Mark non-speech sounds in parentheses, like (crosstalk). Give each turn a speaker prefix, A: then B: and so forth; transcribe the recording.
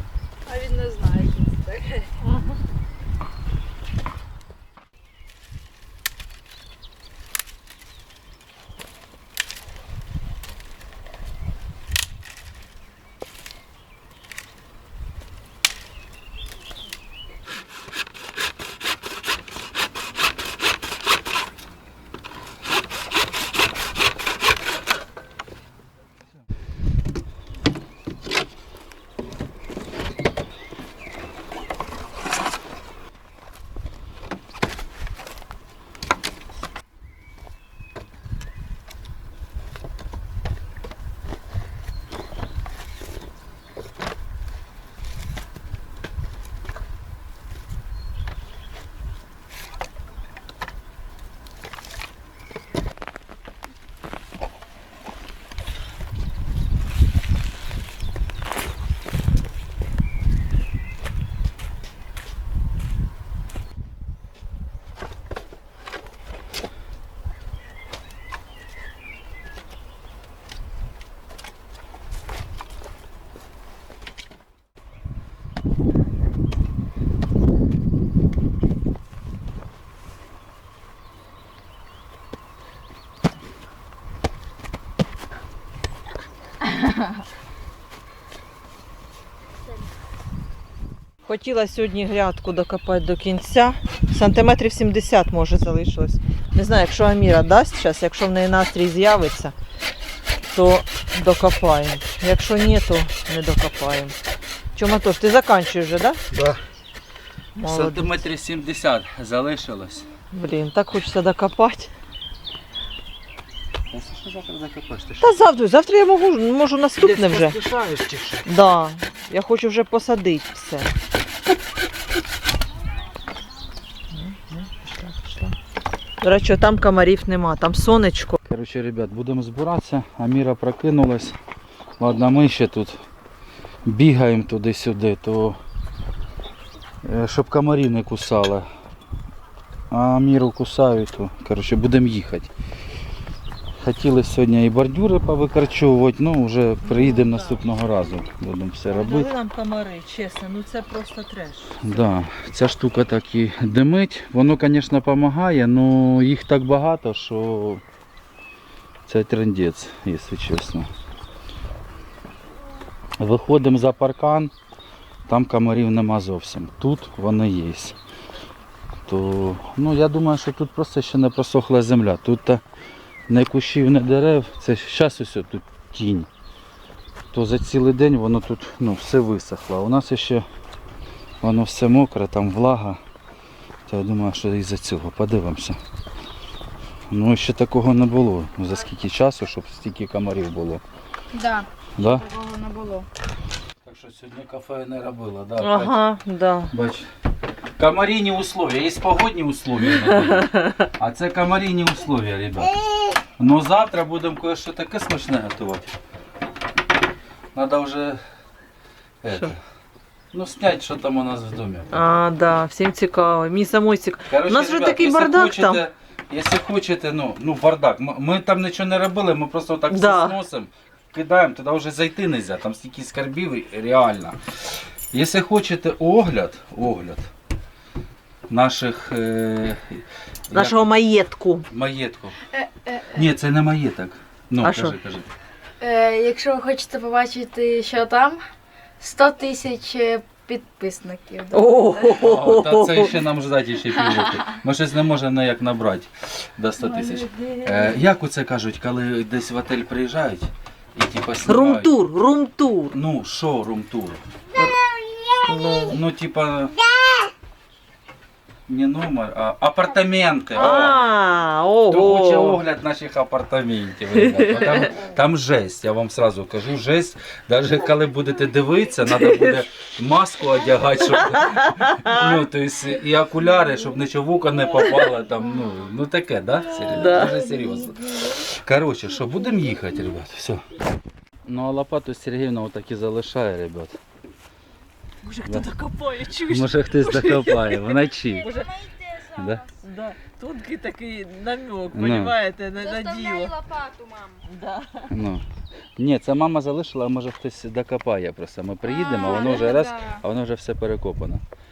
A: А він не знає, що це таке.
B: Хотіла сьогодні грядку докопати до кінця. Сантиметрів 70 може залишилось. Не знаю, якщо Аміра дасть час, якщо в неї настрій з'явиться, то докопаємо. Якщо ні, то не докопаємо. Чому тож, ти заканчуєш вже, так? Да?
C: Да. Сантиметрів 70 залишилось.
B: Блін, так хочеться докопати.
C: Що завтра закопаєш? Ти
B: Та завтра, завтра я можу, можу наступне вже.
C: Поспішаєш чи що?
B: Да, я хочу вже посадити все. Пішла, пішла. До речі, там комарів нема, там сонечко.
C: Короче, ребят, будемо збиратися. Аміра прокинулась. Ладно, ми ще тут бігаємо туди-сюди, то е, щоб комарі не кусали. А Аміру кусають, то короче, будемо їхати. Хотіли сьогодні і бордюри повикорчовувати, ну вже приїдемо наступного разу. Будемо все робити.
B: Дали нам комари, чесно, ну це просто треш.
C: Да, ця штука так і димить. Воно, звісно, допомагає, але їх так багато, що це трендець, якщо чесно. Виходимо за паркан, там комарів нема зовсім. Тут вони є. То, ну, я думаю, що тут просто ще не просохла земля. Тут не кущів, не дерев. Це зараз ось тут тінь. То за цілий день воно тут ну, все висохло. У нас ще Воно все мокре, там влага. То я думаю, що із-за цього подивимося. Ну ще такого не було. За скільки часу, щоб стільки комарів було.
A: Да,
C: Да?
A: такого не було.
C: Так що сьогодні кафе не робила, да?
B: Ага, да.
C: Бач. Комарійні условия, є погодні условия. (laughs) А це комарійні условия, ребят. Ну завтра будемо кое-що таке смачне готувати. Надо вже это, ну, снять, що там у нас в домі.
B: А, да, всім цікаво. Мені самой цікаво.
C: Короче,
B: У нас же
C: ребят,
B: такий
C: якщо
B: бардак
C: хочете,
B: там.
C: Якщо хочете, ну, ну бардак. Ми, ми там нічого не робили, ми просто так
B: Да.
C: все зносимо, кидаємо, туди вже зайти не можна, там стільки скарбів і реально. Якщо хочете огляд, огляд наших е,
B: Нашого маєтку.
C: маєтку.
A: Е, е,
C: Ні, це не маєток. Ну,
B: А
C: кажи,
B: що?
C: кажи.
A: е, якщо ви хочете побачити, що там, 100 тисяч е, підписників.
C: О,
B: О,
C: та це ще нам ждати ще півроку. Ми щось не можемо ніяк набрати до 100 тисяч. Е, як оце кажуть, коли десь в отель приїжджають і типа знімають?
B: Румтур, румтур.
C: Ну, що румтур?
B: Ну.
C: Ну, типа. Не номер, а апартаменти.
B: А,
C: хоче
B: ого.
C: огляд наших апартаментів. ребята. Там, там жесть, я вам сразу кажу, жесть. Навіть коли будете дивитися, треба буде маску одягати, щоб ну, то есть, і окуляри, щоб нічого в око не попало. Там, ну, ну таке, да? Серйозно?
B: Да.
C: Дуже серйозно. Коротше, що, будемо їхати, ребят, все. Ну а лопату Сергіївна отак і залишає, ребят.
B: Може хто докопає, чуєш?
C: Може хтось докопає (laughs) вночі.
B: Може,
C: Да?
B: да, тонкий такий намек,
C: Ну.
B: понімаєте, на, на діло.
A: лопату, мам.
B: Да.
C: Ну. Ні, це мама залишила, а може хтось докопає просто. Ми приїдемо, а воно вже раз, а воно вже все перекопано.